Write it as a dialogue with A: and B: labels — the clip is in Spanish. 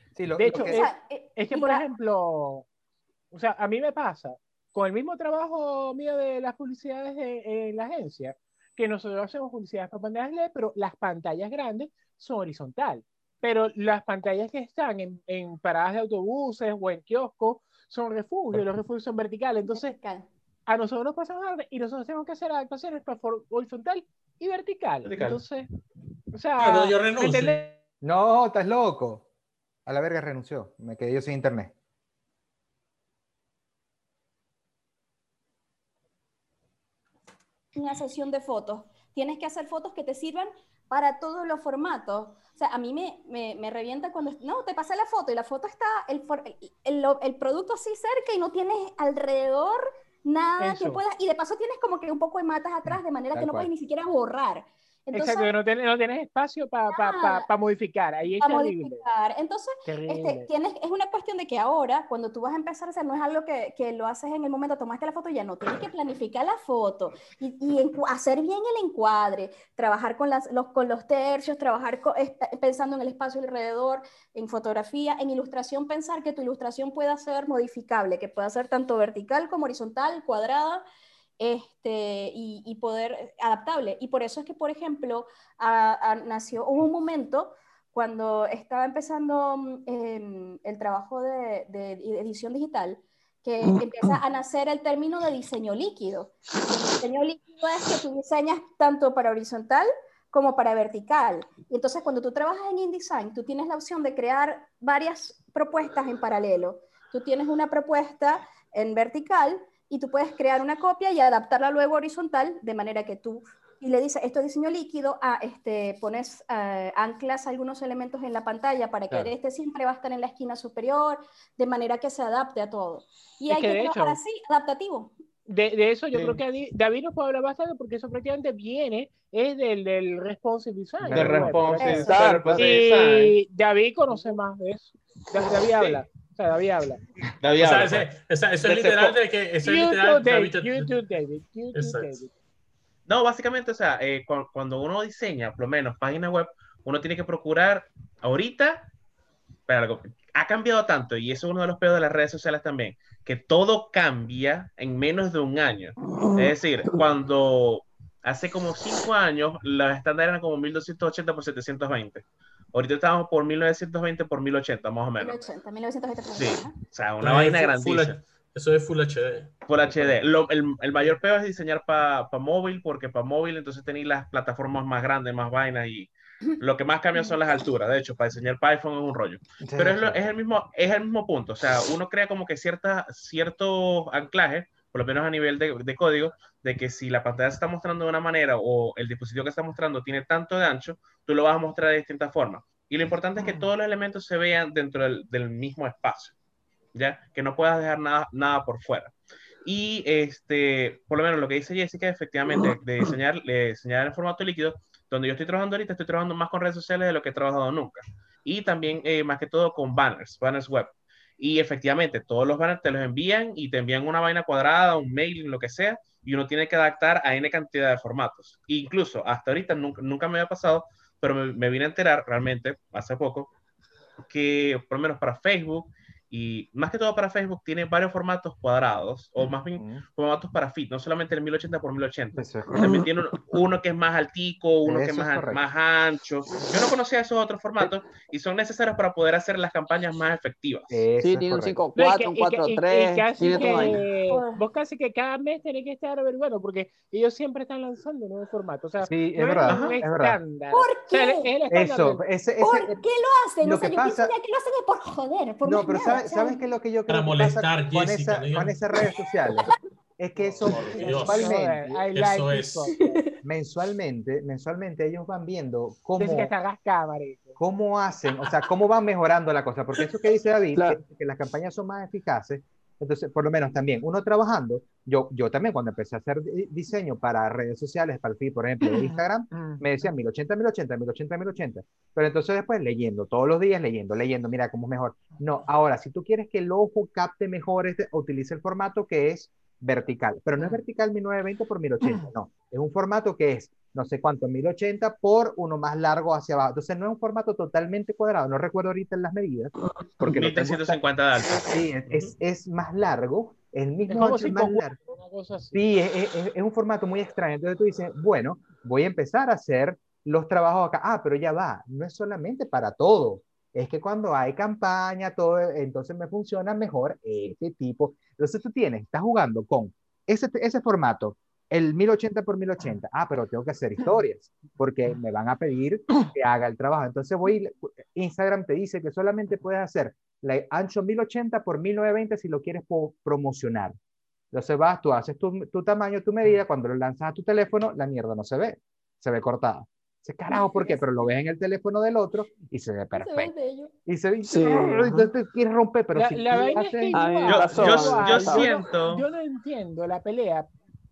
A: Sí, lo-
B: De
A: lo
B: hecho,
A: que-
B: Es que, por
C: la-
B: ejemplo, o sea, a mí me pasa, con el mismo trabajo mío de las publicidades de- en la agencia, que nosotros hacemos publicidades para pantallas LED, pero las pantallas grandes son horizontal. Pero las pantallas que están en, en paradas de autobuses o en kioscos son refugios, los refugios son verticales. Entonces,
C: vertical.
B: a nosotros nos pasa nada y nosotros tenemos que hacer adaptaciones para for- horizontal y vertical.
D: Vertical.
B: Entonces, o sea,
E: Claro, yo
B: ¿me
E: renuncio.
B: entendés?
A: No, estás loco. A la verga renunció. Me quedé yo sin internet.
C: una sesión de fotos. Tienes que hacer fotos que te sirvan para todos los formatos. O sea, a mí me, me, me revienta cuando, no, te pasé la foto y la foto está, el, el, el- producto así cerca y no tienes alrededor nada que puedas, y de paso tienes como que un poco de matas atrás, de manera
A: Tal
C: que no
A: cual.
C: puedes ni siquiera borrar. Entonces,
B: Exacto, no tienes, no tienes espacio para modificar. Ahí es terrible.
C: modificar. Entonces,
B: terrible.
C: este, tienes, es una cuestión de que ahora, cuando tú vas a empezar a hacer, no es algo que, que lo haces en el momento, tomaste la foto y ya no, tienes que planificar la foto y, hacer bien el encuadre, trabajar con, las, los, con los tercios, trabajar est- pensando en el espacio alrededor, en fotografía, en ilustración, pensar que tu ilustración pueda ser modificable, que pueda ser tanto vertical como horizontal, cuadrada. Este, y, y poder adaptable. Y por eso es que, por ejemplo, a- a- nació, hubo un momento cuando estaba empezando mm, em, el trabajo de, de edición digital, que empieza a nacer el término de diseño líquido. El diseño líquido es que tú diseñas tanto para horizontal como para vertical. Y entonces cuando tú trabajas en InDesign, tú tienes la opción de crear varias propuestas en paralelo. Tú tienes una propuesta en vertical y tú puedes crear una copia y adaptarla luego a horizontal, de manera que tú y le dices, esto es diseño líquido, ah, este, pones, eh, anclas algunos elementos en la pantalla para que
A: Claro.
C: este siempre va a estar en la esquina superior, de manera que se adapte a todo. Y
B: Es
C: hay
B: que
C: que, trabajar
B: hecho-
C: así, adaptativo.
B: De, de eso yo
A: Sí.
B: creo que David nos puede hablar bastante porque eso prácticamente viene, es del, del responsive design. Del
D: responsive, design.
B: Y David conoce más de eso. Da- David habla. O sea, David habla.
D: David
E: O sea,
D: habla,
E: ese-
D: pues.
E: eso es literal de que eso es
B: YouTube,
E: literal
B: David.
E: David-
B: YouTube, David. YouTube,
E: Exacto.
B: David.
D: No, básicamente, o sea, eh, cu- cuando uno diseña, por lo menos, página web, uno tiene que procurar ahorita, pero algo- ha cambiado tanto, y eso es uno de los peores de las redes sociales también, que todo cambia en menos de un año. Es decir, cuando hace como cinco años, los estándares eran como 1280 por 720. Ahorita estamos por 1920 por 1080, más o menos.
C: 1980, 1980.
D: Sí, o sea, una vaina grandísima.
E: Eso es Full HD.
D: Full HD. Lo- el, el mayor peor es diseñar para móvil, porque para móvil entonces tenéis las plataformas más grandes, más vainas y lo que más cambia son las alturas. De hecho, para diseñar para iPhone es un rollo. Pero es, lo- es el mismo, es el mismo punto. O sea, uno crea como que cierta, ciertos anclajes, por lo menos a nivel de, de código, de que si la pantalla se está mostrando de una manera o el dispositivo que está mostrando tiene tanto de ancho, tú lo vas a mostrar de distintas formas. Y lo importante es que todos los elementos se vean dentro del, del mismo espacio. ¿ya? Que no puedas dejar nada, nada por fuera. Y este, por lo menos lo que dice Jessica, efectivamente, de diseñar, de diseñar en formato líquido, Donde yo estoy trabajando ahorita, estoy trabajando más con redes sociales de lo que he trabajado nunca. Y también, eh, más que todo, con banners, banners web. Y efectivamente, todos los banners te los envían y te envían una vaina cuadrada, un mail, lo que sea, y uno tiene que adaptar a N cantidad de formatos. incluso hasta ahorita nunca, nunca me había pasado, pero me, me vine a enterar realmente hace poco que, por lo menos para Facebook, y más que todo para Facebook tiene varios formatos cuadrados, o más bien formatos para fit, no solamente el 1080 por 1080.
A: Eso es
D: También tiene uno, uno que es más altico, uno que es
A: Eso
D: más,
A: correcto.
D: más ancho. Yo no conocía esos otros formatos y son necesarios para poder hacer las campañas más efectivas.
A: Eso
F: Sí, tiene un
A: correcto.
F: 5.4, un
B: No, y que- y que- y- y
F: 4.3,
B: casi
F: tiene
B: vos casi que cada mes tenés que estar averiguando porque ellos siempre están lanzando nuevos formatos. O sea,
A: Sí, es
B: no
A: verdad,
B: un
A: es
B: estándar.
C: ¿Por
B: O sea, el-
C: qué?
B: el estándar
A: Eso, ese, ese-
C: ¿Por qué lo hacen?
A: lo
C: o sea,
A: que
C: yo pienso
A: pasa-
C: que lo hacen es por joder, por
A: No, pero ¿sabes,
C: o sea,
A: ¿sabes qué es lo que yo creo
E: Para
A: que
E: molestar,
A: pasa con,
E: Jessica,
A: esa,
E: dígame.
A: con esas redes sociales? Es que eso mensualmente,
B: I
E: Eso
B: like
E: es.
A: mensualmente, mensualmente ellos van viendo cómo, cómo hacen, o sea, cómo van mejorando la cosa, porque eso que dice David,
F: Claro.
A: que, que las campañas son más eficaces, entonces, por lo menos también, uno trabajando, yo, yo también cuando empecé a hacer di- diseño para redes sociales, para el feed, por ejemplo, de Instagram, me decían 1080, 1080, 1080, 1080. Pero entonces después leyendo, todos los días leyendo, leyendo, mira cómo es mejor. No, ahora, si tú quieres que el ojo capte mejor, este, utiliza el formato que es vertical. Pero no es vertical 1920 por 1080, no. Es un formato que es no sé cuánto, 1080 por uno más largo hacia abajo. Entonces no es un formato totalmente cuadrado. No recuerdo ahorita las medidas. Porque lo tengo tan-
D: 1350 de alto.
A: Sí, es, es, más largo, el mismo es
B: si
A: más largo. Sí, es, es- es un formato muy extraño. Entonces tú dices, bueno, voy a empezar a hacer los trabajos acá. Ah, pero ya va, no es solamente para todo. Es que cuando hay campaña, todo, entonces me funciona mejor este tipo. Entonces tú tienes, estás jugando con ese, ese formato, el 1080 por 1080. Ah, pero tengo que hacer historias porque me van a pedir que haga el trabajo. Entonces voy, Instagram te dice que solamente puedes hacer la ancho 1080 por 1920 si lo quieres promocionar. Entonces vas, tú haces tu, tu tamaño, tu medida, cuando lo lanzas a tu teléfono, la mierda no se ve, se ve cortada. Dice, carajo, ¿por qué? Pero lo ves en el teléfono del otro y se ve perfecto. Y se ve,
F: Sí,
A: entonces te quieres romper, pero
B: La,
A: si
B: la vaina es
A: haces-
B: que
F: A mí me
B: igual,
D: Yo, yo, yo
B: no-
D: siento.
B: yo no entiendo la pelea